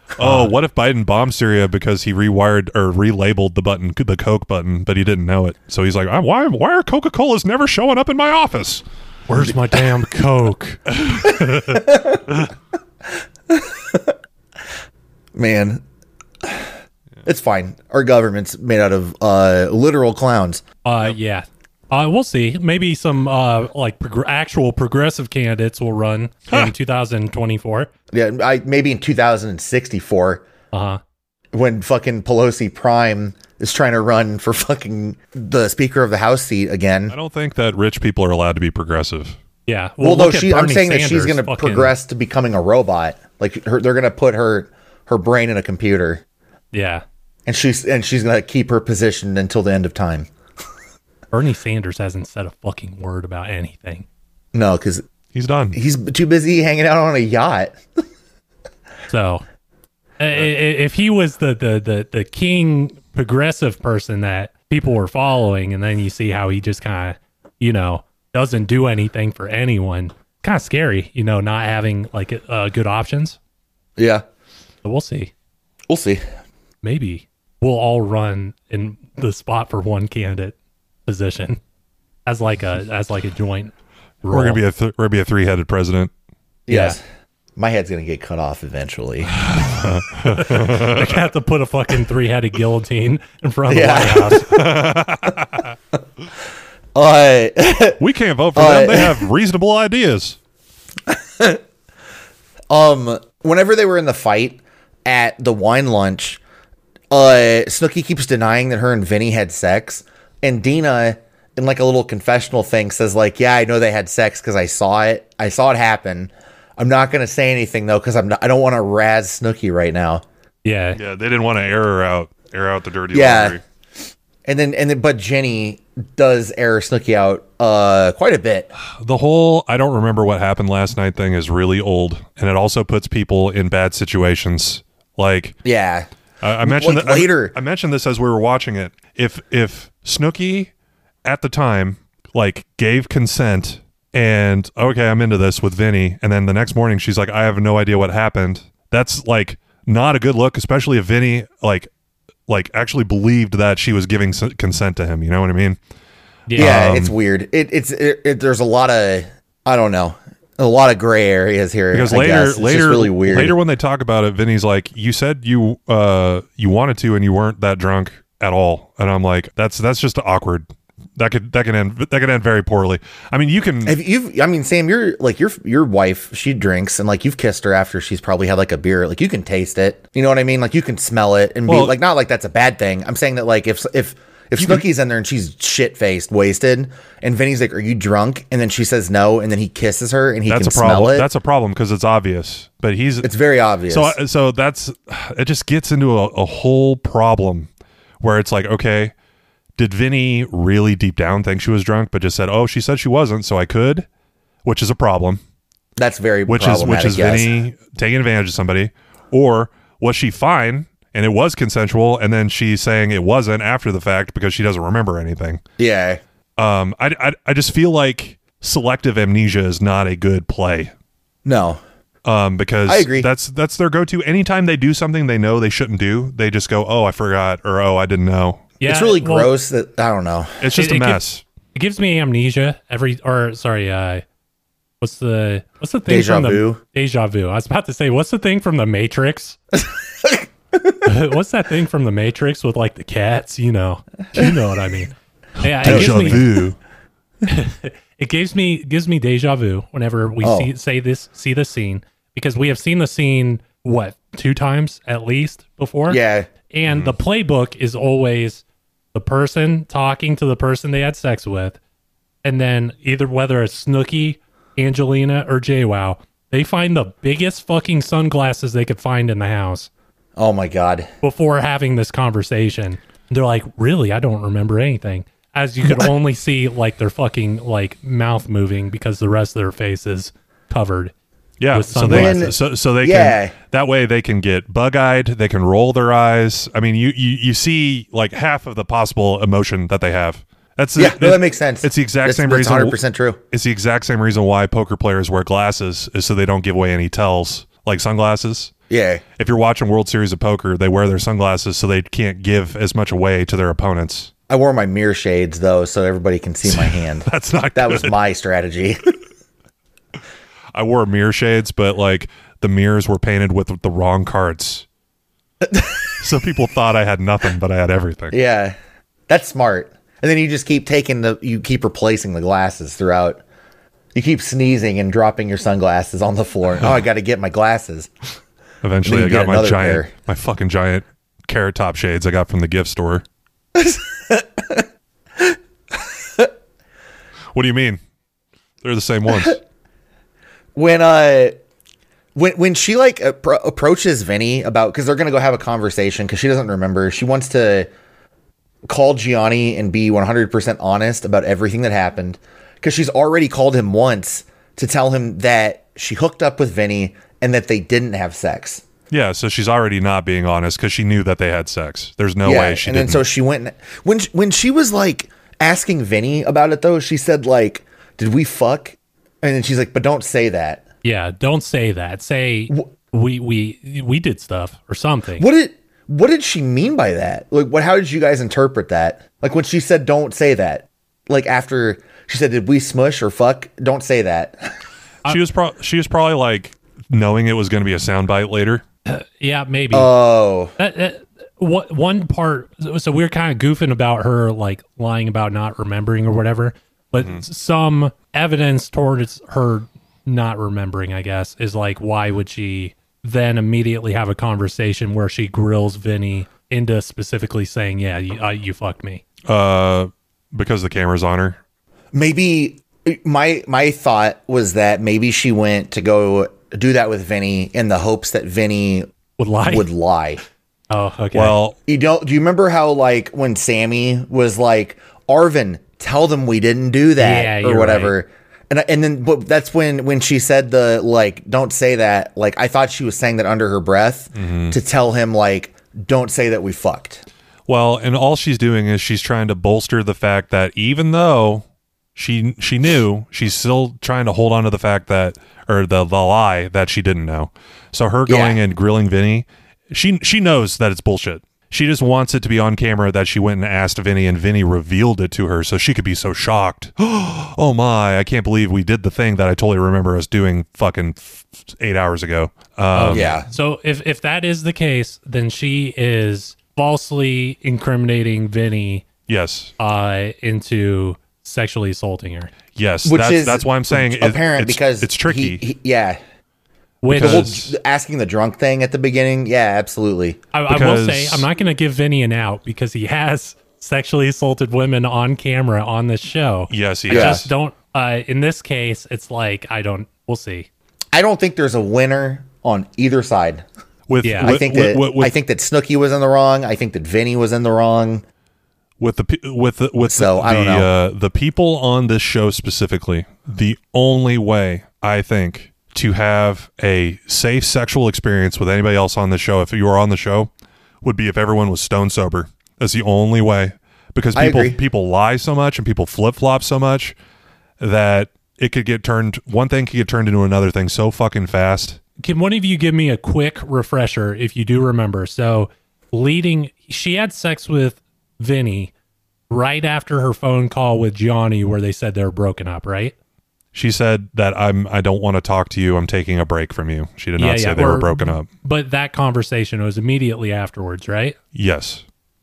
Oh, what if Biden bombed Syria because he rewired or relabeled the button, the Coke button, but he didn't know it? So he's like, "I- why why are Coca Cola's never showing up in my office? Where's my damn Coke? Man, it's fine. Our government's made out of uh, literal clowns. Uh, yeah. Uh, we'll see. Maybe some uh, like prog- actual progressive candidates will run in 2024. Yeah, I maybe in 2064. Uh-huh. when fucking Pelosi Prime is trying to run for fucking the Speaker of the House seat again. I don't think that rich people are allowed to be progressive. Yeah. Well, no, look at she, I'm Bernie saying that she's Sanders going to fucking- progress to becoming a robot. Like her, they're going to put her her brain in a computer, Yeah. and she's and she's going to keep her position until the end of time. Bernie Sanders hasn't said a fucking word about anything. No, because He's He's done. He's too busy hanging out on a yacht. So, i- i- if he was the, the the the king progressive person that people were following, and then you see how he just kind of, you know, doesn't do anything for anyone, kind of scary, you know, not having like uh, good options. Yeah, But we'll see. we'll see. Maybe we'll all run in the spot for one candidate position as like a as like a joint. We're gonna role. be a th- we're gonna be a three headed president. Yes, my head's gonna get cut off eventually. I have to put a fucking three headed guillotine in front of Yeah. the White House. Uh, We can't vote for Uh, them. They have reasonable ideas. um, whenever they were in the fight at the wine lunch, uh, Snooki keeps denying that her and Vinny had sex, and Dina, in like a little confessional thing, says like, "Yeah, I know they had sex because I saw it. I saw it happen. I'm not gonna say anything though because I'm not, I don't want to razz Snooki right now." Yeah. Yeah, they didn't want to air her out, air out the dirty Yeah. laundry. And then and then, but Jenny does air Snooki out uh quite a bit. The whole I don't remember what happened last night thing is really old, and it also puts people in bad situations. Like Yeah, I, I mentioned Like that- I- later. I, mentioned this as we were watching it. If if Snooky at the time like gave consent and okay, I'm into this with Vinny, and then the next morning she's like, I have no idea what happened. That's like not a good look, especially if Vinny like like actually believed that she was giving s- consent to him. You know what I mean? yeah, it's weird. It, it's it, it, there's a lot of I don't know, a lot of gray areas here. because I guess. later It's just later really weird. later when they talk about it vinny's like you said you uh you wanted to and you weren't that drunk at all and i'm like that's that's just awkward that could that can end that could end very poorly i mean you can Have you? I mean, Sam, you're like your your wife. She drinks, and like you've kissed her after she's probably had like a beer. Like you can taste it. You know what I mean? Like you can smell it, and Well- be like not like that's a bad thing. I'm saying that like if if if Snooky's in there and she's shit faced, wasted, and Vinny's like, "Are you drunk?" and then she says no, and then he kisses her, and he that's a can smell problem it. that's a problem because it's obvious but he's it's very obvious. so uh, I- so that's it just gets into a, a whole problem where it's like okay did vinny really deep down think she was drunk but just said oh she said she wasn't so i could which is a problem that's very which is which is yes. Vinny taking advantage of somebody, or was she fine and it was consensual, and then she's saying it wasn't after the fact because she doesn't remember anything. Yeah. Um, I I, I just feel like selective amnesia is not a good play. No. Um, because I agree. that's that's their go-to. Anytime they do something they know they shouldn't do, they just go, "Oh, I forgot," or "Oh, I didn't know." Yeah. it's really well, gross that I don't know. It's just It- a it gi- mess. It gives me amnesia every or sorry, uh what's the what's the thing Deja from the vu? deja vu. I was about to say, what's the thing from the Matrix? what's that thing from the Matrix with like the cats, you know. You know what I mean. Yeah, it gives me vu. it gives me gives me deja vu whenever we Oh. see say this see this scene because we have seen the scene what two times at least before Yeah. and the playbook is always the person talking to the person they had sex with and then either whether it's snooky angelina or jwow they find the biggest fucking sunglasses they could find in the house Oh my god. before having this conversation. They're like, really? I don't remember anything. As you could only see like their fucking like mouth moving because the rest of their face is covered. Yeah, with so they sunglasses. so, so they Yeah. can that way they can get bug eyed, they can roll their eyes. I mean, you you, you see like half of the possible emotion that they have. That's Yeah, no, that makes sense. It's the exact That's- same that's reason. 100% true. It's the exact same reason why poker players wear glasses is so they don't give away any tells like sunglasses. Yeah. If you're watching World Series of Poker, they wear their sunglasses so they can't give as much away to their opponents. I wore my mirror shades though, so everybody can see my hand. That's not that good. was my strategy. I wore mirror shades, but like the mirrors were painted with the wrong cards. so people thought I had nothing, but I had everything. yeah. That's smart. And then you just keep taking the you keep replacing the glasses throughout. You keep sneezing and dropping your sunglasses on the floor. Oh, I got to get my glasses. Eventually, I Then you got get my another giant, pair. my fucking giant carrot top shades I got from the gift store. what do you mean? They're the same ones. when uh when when she like appro- approaches Vinny about because they're gonna go have a conversation because she doesn't remember she wants to call Gianni and be 100 percent honest about everything that happened because she's already called him once to tell him that she hooked up with Vinny and that they didn't have sex. Yeah, so she's already not being honest because she knew that they had sex. There's no way she and didn't. then so she went when sh- when she was like asking Vinny about it though, she said like, "Did we fuck?" And then she's like, "But don't say that." Yeah, don't say that. Say we we we did stuff or something. What did what did she mean by that? Like, what? How did you guys interpret that? Like when she said, "Don't say that." Like after she said, "Did we smush or fuck?" Don't say that. she was pro- she was probably like knowing it was going to be a soundbite later. Yeah, maybe. Oh, That- that- what one part? so- So we are kind of goofing about her like lying about not remembering or whatever, but Mm-hmm. some evidence towards her not remembering, I guess, is like why would she then immediately have a conversation where she grills Vinny into specifically saying, "Yeah, you, uh, you fucked me." Uh, because the camera's on her. maybe my my thought was that maybe she went to go do that with Vinny in the hopes that Vinny Would lie. would lie. oh, okay. Well, You don't do you remember how like when Sammy was like Arvin, tell them we didn't do that Yeah, or you're whatever. And, I- and then but that's when when she said the like don't say that like I thought she was saying that under her breath Mm-hmm. to tell him like don't say that we fucked. Well, and all she's doing is she's trying to bolster the fact that even though she she knew, she's still trying to hold on to the fact that or the, the lie that she didn't know. So her Yeah. going and grilling Vinny, she she knows that it's bullshit. She just wants it to be on camera that she went and asked Vinny and Vinny revealed it to her so she could be so shocked. oh my, I can't believe we did the thing that I totally remember us doing fucking f- 8 hours ago. Um, yeah. So if if that is the case, then she is falsely incriminating Vinny Yes. uh, into sexually assaulting her. Yes. Which that's is that's why I'm saying it- apparent it's- because it's tricky. he- he- yeah. Which The whole Because- asking the drunk thing at the beginning. Yeah, absolutely. I, I will say, because- I'm not going to give Vinny an out because he has sexually assaulted women on camera on this show. Yes, he I has. just don't. Uh, in this case, it's like I don't. We'll see. I don't think there's a winner on either side. With, Yeah. with, I think with, that with, with, I think that Snooky was in the wrong. I think that Vinny was in the wrong. with the pe- with the, with So, the, I don't the, know. Uh, the people on this show specifically, the only way I think to have a safe sexual experience with anybody else on the show, if you were on the show, would be if everyone was stone sober. That's the only way because I people agree. people lie so much and people flip flop so much that it could get turned one thing could get turned into another thing so fucking fast. Can one of you give me a quick refresher if you do remember? So, leading, she had sex with Vinny right after her phone call with Johnny, where they said they were broken up, right? She said that I'm I don't want to talk to you. I'm taking a break from you. She did not Yeah, say yeah, they were or- broken up. But that conversation was immediately afterwards, right? Yes.